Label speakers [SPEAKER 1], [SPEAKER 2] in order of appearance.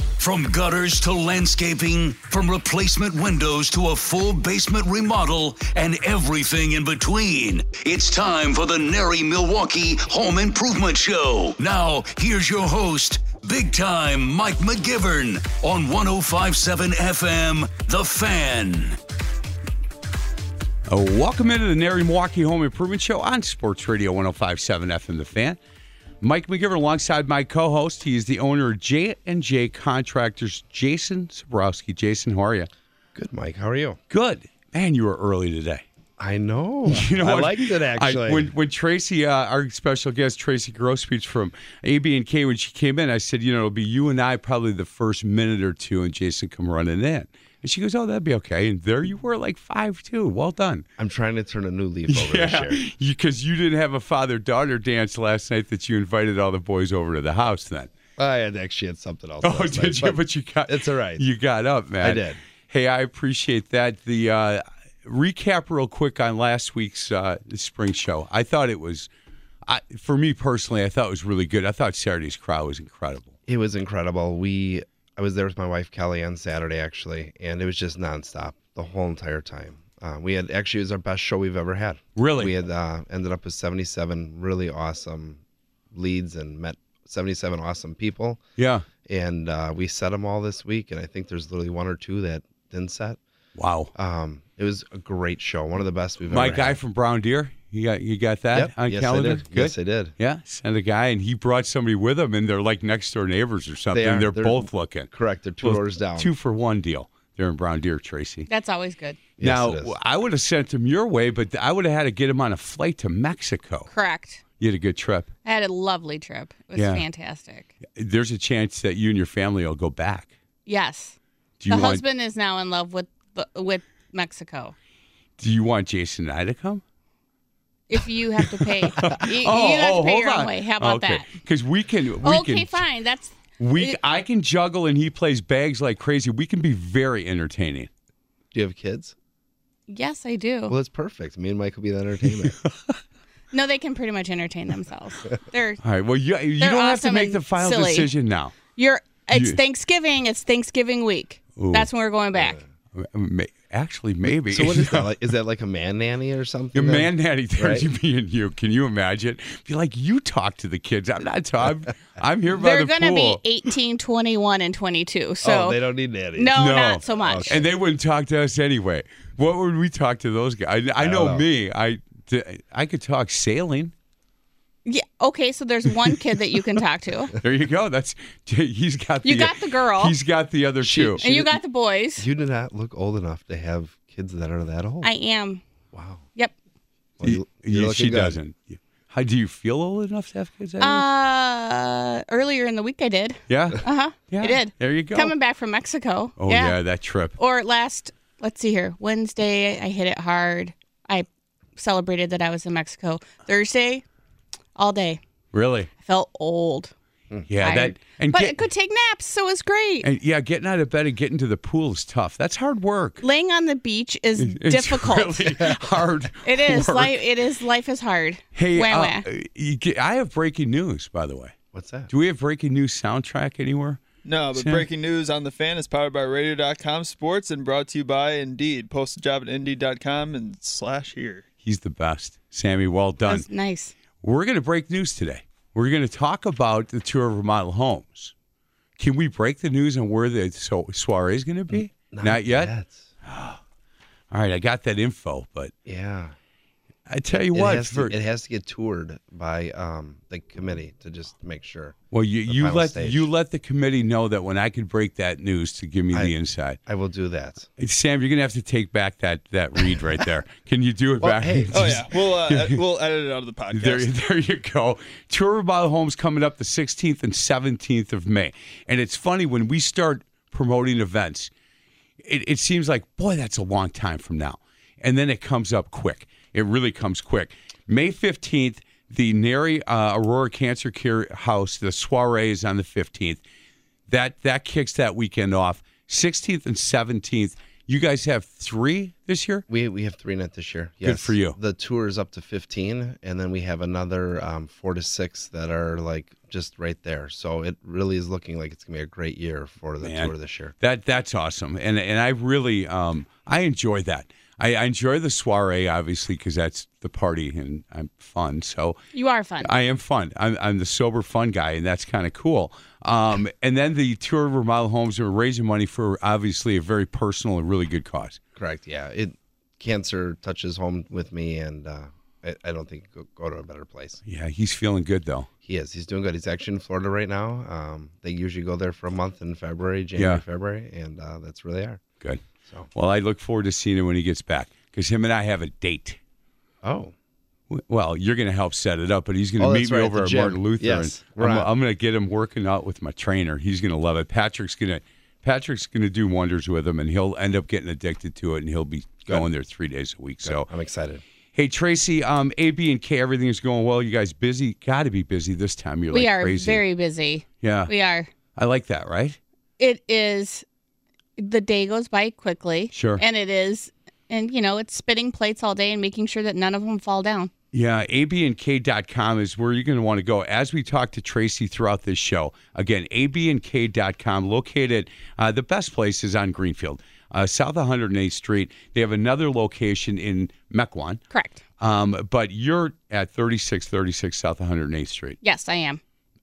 [SPEAKER 1] From gutters to landscaping, from replacement windows to a full basement remodel, and everything in between. It's time for the Nary Milwaukee Home Improvement Show. Now, here's your host, big time Mike McGivern, on 1057 FM, The Fan.
[SPEAKER 2] Uh, welcome into the Nary Milwaukee Home Improvement Show on Sports Radio 1057 FM The Fan. Mike McGivern alongside my co-host. He is the owner of J and J Contractors, Jason Sabrowski. Jason, how are you?
[SPEAKER 3] Good, Mike. How are you?
[SPEAKER 2] Good. Man, you were early today.
[SPEAKER 3] I know.
[SPEAKER 2] You know
[SPEAKER 3] I
[SPEAKER 2] what?
[SPEAKER 3] liked it
[SPEAKER 2] I-
[SPEAKER 3] actually.
[SPEAKER 2] when, when Tracy, uh, our special guest Tracy Grospeach from AB and K, when she came in, I said, you know, it'll be you and I probably the first minute or two, and Jason come running in, and she goes, oh, that'd be okay. And there you were, like five two. Well done.
[SPEAKER 3] I'm trying to turn a new leaf over this year.
[SPEAKER 2] because you didn't have a father daughter dance last night that you invited all the boys over to the house then.
[SPEAKER 3] I had actually had something else.
[SPEAKER 2] Oh,
[SPEAKER 3] last
[SPEAKER 2] did
[SPEAKER 3] night,
[SPEAKER 2] you? But you got
[SPEAKER 3] it's all right.
[SPEAKER 2] You got up, man.
[SPEAKER 3] I did.
[SPEAKER 2] Hey, I appreciate that. The uh, recap, real quick, on last week's uh, spring show. I thought it was, I, for me personally, I thought it was really good. I thought Saturday's crowd was incredible.
[SPEAKER 3] it was incredible. We, I was there with my wife Kelly on Saturday actually, and it was just nonstop the whole entire time. Uh, we had actually it was our best show we've ever had.
[SPEAKER 2] Really?
[SPEAKER 3] we had uh, ended up with 77 really awesome leads and met 77 awesome people,
[SPEAKER 2] Yeah.
[SPEAKER 3] and uh, we set them all this week. And I think there's literally one or two that didn't set.
[SPEAKER 2] Wow.
[SPEAKER 3] Um, it was a great show, one of the best we've
[SPEAKER 2] My
[SPEAKER 3] ever
[SPEAKER 2] guy
[SPEAKER 3] had.
[SPEAKER 2] from Brown Deer, you got you got that
[SPEAKER 3] Yep.
[SPEAKER 2] on
[SPEAKER 3] yes,
[SPEAKER 2] calendar.
[SPEAKER 3] I did.
[SPEAKER 2] Good.
[SPEAKER 3] Yes, I did.
[SPEAKER 2] Yeah, sent a guy, and he brought somebody with him, and they're like next door neighbors or something.
[SPEAKER 3] are.
[SPEAKER 2] They're,
[SPEAKER 3] They're-
[SPEAKER 2] both looking.
[SPEAKER 3] Correct. They're two
[SPEAKER 2] Well,
[SPEAKER 3] doors down.
[SPEAKER 2] Two for one deal. They're in Brown Deer, Tracy.
[SPEAKER 4] That's always good.
[SPEAKER 3] Yes,
[SPEAKER 2] now,
[SPEAKER 3] it is.
[SPEAKER 2] I would have sent him your way, but I would have had to get him on a flight to Mexico.
[SPEAKER 4] Correct.
[SPEAKER 2] You had a good trip.
[SPEAKER 4] I had a lovely trip. It was
[SPEAKER 2] Yeah.
[SPEAKER 4] fantastic.
[SPEAKER 2] There's a chance that you and your family will go back.
[SPEAKER 4] Yes.
[SPEAKER 2] Do you
[SPEAKER 4] the
[SPEAKER 2] want?
[SPEAKER 4] husband is now in love with the, with Mexico.
[SPEAKER 2] Do you want Jason and I to come?
[SPEAKER 4] If you have to pay, you, you
[SPEAKER 2] Oh,
[SPEAKER 4] have to pay your own way. How about
[SPEAKER 2] okay.
[SPEAKER 4] that?
[SPEAKER 2] Because we can. We
[SPEAKER 4] Okay,
[SPEAKER 2] can,
[SPEAKER 4] fine. That's
[SPEAKER 2] We,
[SPEAKER 4] It-
[SPEAKER 2] I can juggle, and he plays bags like crazy. We can be very entertaining.
[SPEAKER 3] Do you have kids?
[SPEAKER 4] yes, I do.
[SPEAKER 3] Well, it's perfect. Me and Mike will be the entertainment.
[SPEAKER 4] no, they can pretty much entertain themselves. They're
[SPEAKER 2] All right. Well, you, you
[SPEAKER 4] They're
[SPEAKER 2] don't have to
[SPEAKER 4] awesome
[SPEAKER 2] make
[SPEAKER 4] and
[SPEAKER 2] the final
[SPEAKER 4] silly.
[SPEAKER 2] decision now.
[SPEAKER 4] you're. It's
[SPEAKER 2] You-
[SPEAKER 4] Thanksgiving. It's Thanksgiving week.
[SPEAKER 2] Ooh.
[SPEAKER 4] That's when we're going back.
[SPEAKER 2] Ma- Actually, maybe.
[SPEAKER 3] so what is that? Like, is that like a man nanny or something?
[SPEAKER 2] Your
[SPEAKER 3] then?
[SPEAKER 2] man daddy
[SPEAKER 3] Right.
[SPEAKER 2] turns you being you. Can you imagine? Be like, you talk to the kids. I'm not talking. I'm here by
[SPEAKER 4] They're
[SPEAKER 2] the
[SPEAKER 4] going to be
[SPEAKER 2] pool.
[SPEAKER 4] 18, 21, and 22. So
[SPEAKER 3] oh, they don't need nanny.
[SPEAKER 4] no,
[SPEAKER 2] No.
[SPEAKER 4] not so much.
[SPEAKER 2] and they wouldn't talk to us anyway. What would we talk to those guys? I, I, know,
[SPEAKER 3] don't know.
[SPEAKER 2] me. I, I could talk sailing.
[SPEAKER 4] Yeah. Okay. So there's one kid that you can talk to.
[SPEAKER 2] There you go. That's he's got.
[SPEAKER 4] You
[SPEAKER 2] the,
[SPEAKER 4] got the girl.
[SPEAKER 2] He's got the other
[SPEAKER 3] She-
[SPEAKER 2] two.
[SPEAKER 3] she-
[SPEAKER 4] and you got the boys.
[SPEAKER 3] You do not look old enough to have kids that are that old.
[SPEAKER 4] I am.
[SPEAKER 3] wow.
[SPEAKER 4] Yep.
[SPEAKER 3] Well, you- you're
[SPEAKER 2] Yeah,
[SPEAKER 3] looking
[SPEAKER 2] she
[SPEAKER 3] good.
[SPEAKER 2] doesn't. How do you feel old enough to have kids? Eddie?
[SPEAKER 4] Uh, earlier in the week I did.
[SPEAKER 2] yeah.
[SPEAKER 4] Uh huh.
[SPEAKER 2] Yeah,
[SPEAKER 4] I did.
[SPEAKER 2] there you go.
[SPEAKER 4] Coming back from Mexico.
[SPEAKER 2] oh yeah. that trip.
[SPEAKER 4] Or last, let's see here. Wednesday I hit it hard. I celebrated that I was in Mexico. Thursday, all day.
[SPEAKER 2] Really?
[SPEAKER 4] I felt old.
[SPEAKER 2] Yeah.
[SPEAKER 4] tired.
[SPEAKER 2] That and
[SPEAKER 4] but
[SPEAKER 2] get-
[SPEAKER 4] I could take naps, so it was great.
[SPEAKER 2] And yeah, getting out of bed and getting to the pool is tough. That's hard work.
[SPEAKER 4] Laying on the beach is
[SPEAKER 2] It's
[SPEAKER 4] difficult.
[SPEAKER 2] really hard.
[SPEAKER 4] it is
[SPEAKER 2] work.
[SPEAKER 4] life. It is life is hard.
[SPEAKER 2] Hey,
[SPEAKER 4] Wah,
[SPEAKER 2] uh,
[SPEAKER 4] wah.
[SPEAKER 2] you get- I have breaking news. By the way,
[SPEAKER 3] What's that?
[SPEAKER 2] do we have breaking news soundtrack anywhere?
[SPEAKER 5] No, but
[SPEAKER 2] Sam?
[SPEAKER 5] breaking news on the fan is powered by radio.com sports and brought to you by Indeed. Post a job at indeed.com and slash here.
[SPEAKER 2] He's the best, Sammy. Well
[SPEAKER 4] That
[SPEAKER 2] done.
[SPEAKER 4] was nice.
[SPEAKER 2] We're going to break news today. We're going to talk about the tour of remodel homes. Can we break the news on where the so, soiree is going to be? Not, yet. All right, I got that info, but
[SPEAKER 3] Yeah.
[SPEAKER 2] I tell you
[SPEAKER 3] It
[SPEAKER 2] what,
[SPEAKER 3] has,
[SPEAKER 2] for-
[SPEAKER 3] to, it has to get toured by um, the committee to just make sure.
[SPEAKER 2] well, you,
[SPEAKER 3] the
[SPEAKER 2] you
[SPEAKER 3] final
[SPEAKER 2] let
[SPEAKER 3] stage.
[SPEAKER 2] you let the committee know that when I could break that news to give me
[SPEAKER 3] I-
[SPEAKER 2] the inside.
[SPEAKER 3] I will do that.
[SPEAKER 2] Hey, Sam, you're gonna have to take back that that read right there. Can you do it
[SPEAKER 3] Well,
[SPEAKER 2] back?
[SPEAKER 3] hey.
[SPEAKER 5] Oh yeah, we'll uh, ed- we'll edit it out of the podcast.
[SPEAKER 2] There, there you go. Tour of Mile Homes coming up the 16th and 17th of May. And it's funny when we start promoting events, it, it seems like, boy, that's a long time from now. And then it comes up quick. It really comes quick. May 15th, the Nary uh, Aurora Cancer Care House, the soiree is on the 15th. That that kicks that weekend off. 16th and 17th. You guys have three this year?
[SPEAKER 3] We we have three net this year.
[SPEAKER 2] Good
[SPEAKER 3] Yes.
[SPEAKER 2] for you.
[SPEAKER 3] The tour is up to fifteen, and then we have another um, four to six that are like just right there. So it really is looking like it's gonna be a great year for the
[SPEAKER 2] Man.
[SPEAKER 3] tour this year.
[SPEAKER 2] That that's awesome, and and I really um I enjoy that. I, I enjoy the soiree obviously because that's the party and I'm fun. So
[SPEAKER 4] You are fun.
[SPEAKER 2] I am fun. I'm, I'm the sober fun guy, and that's kind of cool. Um, and then the tour of remodel homes are raising money for obviously a very personal and really good cause.
[SPEAKER 3] Correct. Yeah. It cancer touches home with me, and uh, I, I don't think go, go to a better place.
[SPEAKER 2] Yeah, he's feeling good though.
[SPEAKER 3] He is. He's doing good. He's actually in Florida right now. Um, they usually go there for a month in February, January,
[SPEAKER 2] Yeah.
[SPEAKER 3] February, and uh, that's where they are.
[SPEAKER 2] Good.
[SPEAKER 3] So.
[SPEAKER 2] Well, I look forward to seeing him when he gets back because him and I have a date.
[SPEAKER 3] Oh,
[SPEAKER 2] W- Well, you're going to help set it up, but he's going to
[SPEAKER 3] Oh,
[SPEAKER 2] meet
[SPEAKER 3] that's
[SPEAKER 2] me
[SPEAKER 3] right,
[SPEAKER 2] over
[SPEAKER 3] the
[SPEAKER 2] at
[SPEAKER 3] gym.
[SPEAKER 2] Martin Luther.
[SPEAKER 3] Yes,
[SPEAKER 2] and
[SPEAKER 3] we're
[SPEAKER 2] I'm,
[SPEAKER 3] on.
[SPEAKER 2] I'm going to get him working out with my trainer. He's going to love it. Patrick's going to Patrick's going to do wonders with him, and he'll end up getting addicted to it, and he'll be going there three days a week. So,
[SPEAKER 3] I'm excited.
[SPEAKER 2] hey Tracy, um, A, B, and K, everything is going well. You guys busy? Got to be busy this time. You're
[SPEAKER 4] we
[SPEAKER 2] like
[SPEAKER 4] are
[SPEAKER 2] crazy.
[SPEAKER 4] very busy.
[SPEAKER 2] yeah,
[SPEAKER 4] We are.
[SPEAKER 2] I like that. Right?
[SPEAKER 4] It is. The day goes by quickly.
[SPEAKER 2] Sure.
[SPEAKER 4] And it is. And you know, it's spinning plates all day and making sure that none of them fall down.
[SPEAKER 2] Yeah, abnk.com is where you're going to want to go. As we talk to Tracy throughout this show, again, abnk.com, located, uh, the best place is on Greenfield, uh, South 108th Street. They have another location in Mequon,
[SPEAKER 4] Correct.
[SPEAKER 2] um, but you're at 3636 South 108th Street.
[SPEAKER 4] Yes, I am.